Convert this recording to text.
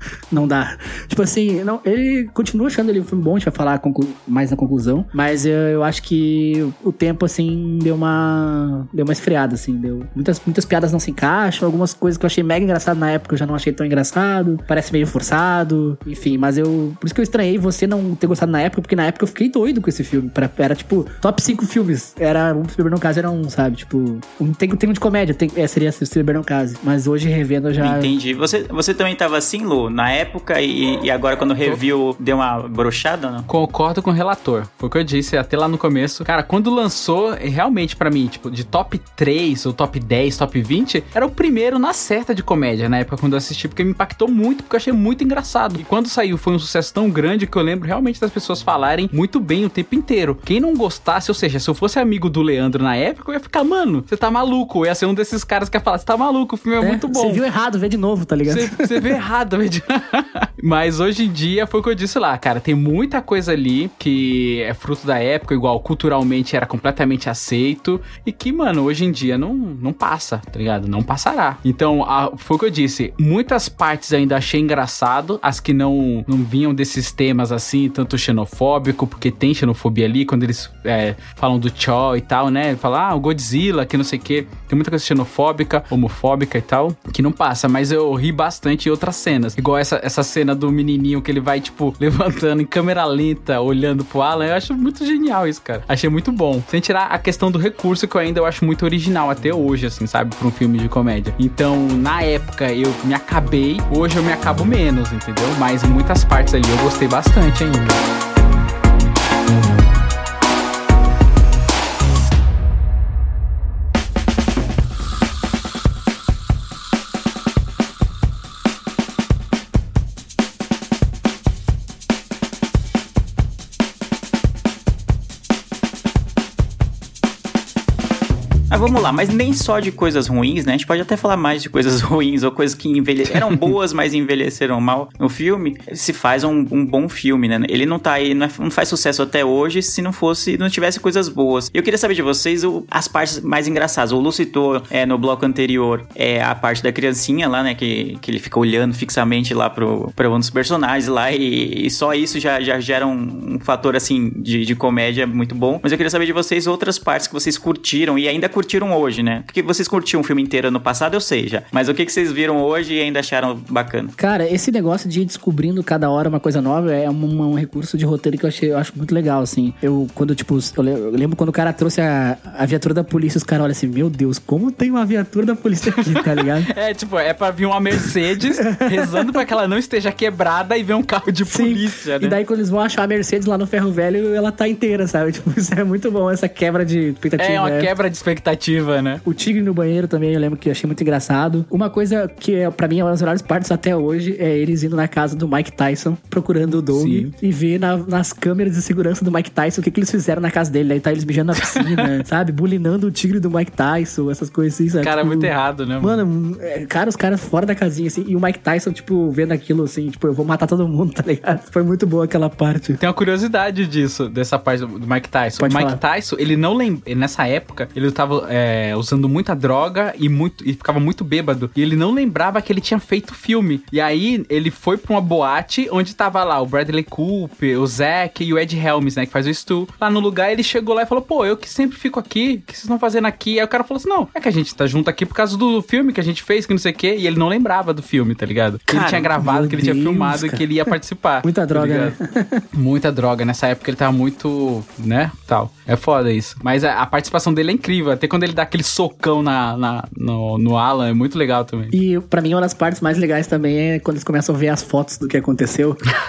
Não dá. Tipo assim, não, ele continua achando ele um filme bom, a gente vai falar mais na conclusão. Mas eu, eu acho que o tempo, assim, deu uma. Deu uma esfriada, assim. Deu. Muitas, muitas piadas não se encaixam, algumas coisas que eu achei mega engraçado na época eu já não achei tão engraçado. Parece meio forçado. Enfim, mas eu. Por isso que eu estranhei estranhei você não ter gostado na época, porque na época eu fiquei doido com esse filme. Pra- Era tipo, top 5 filmes. Era um Não Case era um, sabe? Tipo, um, tem, tem um de comédia, tem, é, seria Não Case. Mas hoje revendo eu já. Entendi. Você, você também tava assim, Lu, na época e, e agora quando reviu deu uma brochada, não? Concordo com o relator. Foi o que eu disse até lá no começo. Cara, quando lançou, realmente pra mim, tipo, de top 3 ou top 10, top 20, era o primeiro na certa de comédia na época quando eu assisti, porque me impactou muito, porque eu achei muito engraçado. E quando saiu foi um sucesso tão grande que eu lembro realmente das pessoas falarem muito bem o tempo inteiro. Quem não gostasse, ou seja, se eu fosse amigo do Leandro na época, eu ia ficar, mano, você tá maluco. Eu ia ser um desses caras que ia falar, você tá maluco, o filme é, É, muito bom. Você viu errado, vê de novo, tá ligado? Você, vê errado, velho. Mas hoje em dia foi o que eu disse lá, cara. Tem muita coisa ali que é fruto da época, igual culturalmente era completamente aceito. E que, mano, hoje em dia não, não passa, tá ligado? Não passará. Então, a- foi o que eu disse. Muitas partes ainda achei engraçado, as que não, não vinham desses temas assim, tanto xenofóbico, porque tem xenofobia ali, quando eles é, falam do Cho e tal, né? Falam, ah, o Godzilla, que não sei o quê. Tem muita coisa xenofóbica, homofóbica e tal, que não passa, mas eu ri bastante em outras cenas. Igual essa, essa cena do menininho que ele vai, tipo, levantando em câmera lenta, olhando pro Alan. Eu acho muito genial isso, cara. Achei muito bom. Sem tirar a questão do recurso, que eu ainda eu acho muito original até hoje, assim, sabe? Pra um filme de comédia. Então, na época, eu me acabei. Hoje eu me acabo menos, entendeu? Mas muitas partes ali eu gostei bastante ainda. Ah, vamos lá, mas nem só de coisas ruins, né? A gente pode até falar mais de coisas ruins ou coisas que envelhe... eram boas, mas envelheceram mal no filme. Se faz um, um bom filme, né? Ele não tá aí, não, é- não faz sucesso até hoje se não fosse, não tivesse coisas boas. Eu queria saber de vocês o- as partes mais engraçadas. O Lu citou é, no bloco anterior é, a parte da criancinha lá, né? Que, que ele fica olhando fixamente lá pro, pro um dos personagens lá e, e só isso já, já gera um, um fator, assim, de, de comédia muito bom. Mas eu queria saber de vocês outras partes que vocês curtiram e ainda curtiram hoje, né? Porque vocês curtiram o filme inteiro ano passado, eu sei já. Mas o que, que vocês viram hoje e ainda acharam bacana? Cara, esse negócio de ir descobrindo cada hora uma coisa nova é um, um recurso de roteiro que eu, achei, eu acho muito legal, assim. Eu, quando, tipo, eu lembro quando o cara trouxe a, a viatura da polícia, os caras olham assim, meu Deus, como tem uma viatura da polícia aqui, tá ligado? É, tipo, é pra vir uma Mercedes rezando pra que ela não esteja quebrada e ver um carro de Sim. polícia, né? E daí, quando eles vão achar a Mercedes lá no ferro velho, ela tá inteira, sabe? Tipo, isso é muito bom, essa quebra de expectativa. É uma né? quebra de expectativa, né? O tigre no banheiro também, eu lembro que eu achei muito engraçado. Uma coisa que é, pra mim é uma das melhores partes até hoje é eles indo na casa do Mike Tyson procurando o Doug Sim. e ver na- nas câmeras de segurança do Mike Tyson o que, que eles fizeram na casa dele. Aí tá eles mijando na piscina, sabe? Bulinando o tigre do Mike Tyson, essas coisas assim, sabe? Cara, Tipo, muito errado, né? Mano? Mano, é, cara, os caras fora da casinha, assim, e o Mike Tyson, tipo, vendo aquilo, assim, tipo, eu vou matar todo mundo, tá ligado? Foi muito boa aquela parte. Tem uma curiosidade disso, dessa parte do do Mike Tyson. Pode o Mike falar. Tyson, ele não lembra. Nessa época, ele tava é, usando muita droga e, muito, e ficava muito bêbado. E ele não lembrava que ele tinha feito filme. E aí, ele foi pra uma boate onde tava lá o Bradley Cooper, o Zack e o Ed Helms, né? Que faz o Stu. Lá no lugar, ele chegou lá e falou: Pô, eu que sempre fico aqui, o que vocês estão fazendo aqui? Aí o cara falou assim: Não, é que a gente tá junto aqui por causa do filme que a gente fez, que não sei o quê. E ele não lembrava do filme, tá ligado? Que ele tinha gravado, que ele tinha Deus, filmado e cara. que ele ia participar. Muita tá droga, ligado? Muita droga. Nessa época ele tava muito, né, tal. É foda isso. Mas a, a participação dele é incrível. Até quando ele dá aquele socão na, na- no, no Alan, é muito legal também. E pra mim, uma das partes mais legais também é quando eles começam a ver as fotos do que aconteceu.